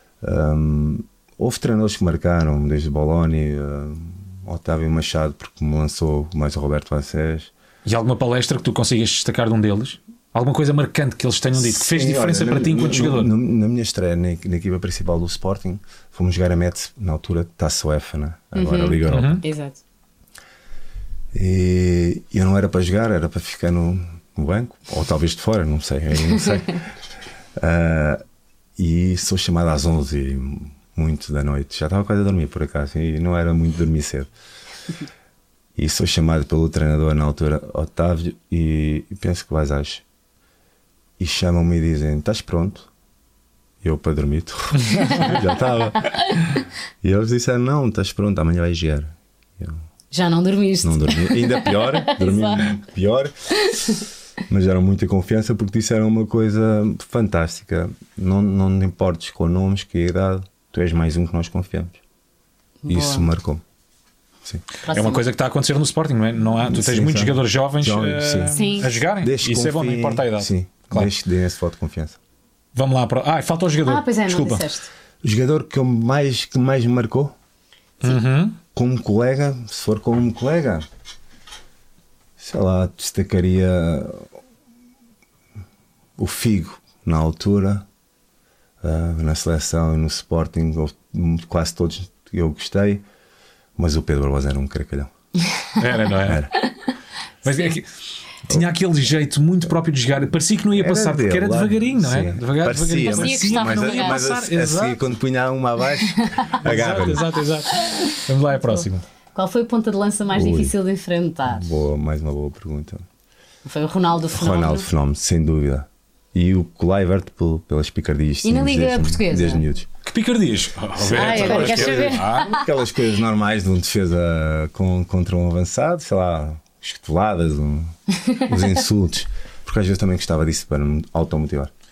hum, houve treinadores que marcaram, desde Boloni, hum, Otávio Machado, porque me lançou mais o Roberto Vacés. E alguma palestra que tu consigas destacar de um deles? Alguma coisa marcante que eles tenham dito que fez Sim, diferença olha, para na- ti enquanto na- jogador? Na, na minha estreia na, na equipa principal do Sporting, fomos jogar a Metz, na altura Taça UEFA, né? Uhum. agora Liga Uhum. Europa. Exato. E eu não era para jogar, era para ficar no, no banco, ou talvez de fora, não sei, aí não sei. Ah, e sou chamado às 11 muito da noite, já estava quase a dormir por acaso, e não era muito dormir cedo. E sou chamado pelo treinador na altura, Otávio, e, e penso que vais às. E chamam-me e dizem: Estás pronto? Eu para dormir, tô. já estava. E eles disseram: Não, estás pronto, amanhã vais jogar. Eu, Já não dormiste. não dormi. Ainda pior. Dormi Exato. pior. Mas deram muita confiança porque disseram uma coisa fantástica. Não, não te importes com nomes, que é a idade, tu és mais um que nós confiamos. Boa. Isso marcou. Sim. É uma Próximo. coisa que está a acontecer no Sporting, não é? Não há, tu tens Sim, muitos sim. jogadores jovens, Jovens, sim. eh, Sim. a jogarem. Desde Isso que é bom, não confiem- importa a idade. Sim, Claro. desde que deem esse voto de confiança. Vamos lá para. Ah, falta o jogador. Ah, pois é, não Desculpa. disseste. O jogador que eu mais, que mais me marcou, Uhum. como colega, se for como colega, sei lá, destacaria o Figo na altura, ah, na seleção e no Sporting, houve quase todos que eu gostei, mas o Pedro Barbosa era um caracalhão. Era, não era? Mas é que tinha aquele jeito muito próprio de jogar. Parecia que não ia Era passar, porque dele, era lá. devagarinho, não é? Sim. Devagar, devagarinho. Parecia que Parecia, estava mas no não ia lugar. mas a, passar. a seguir, Exato. quando punha uma abaixo, Exato, agarra-me. exato, exato. Vamos lá, é a próxima. Qual foi o ponta de lança mais Ui. difícil de enfrentar? Boa, mais uma boa pergunta. Foi o Ronaldo Fenómeno. Ronaldo Fenómeno, sem dúvida. E o Kluivert pel- pelas picardias. E na tínhamos Liga desde- Portuguesa? Ah, Desde miúdos. Que picardias. Oh, Roberto, agora queres quero- saber? Ah, Aquelas coisas normais de um defesa com, contra um avançado, sei lá, as cuteladas, um, os insultos. Porque às vezes também gostava disso para me automotivar.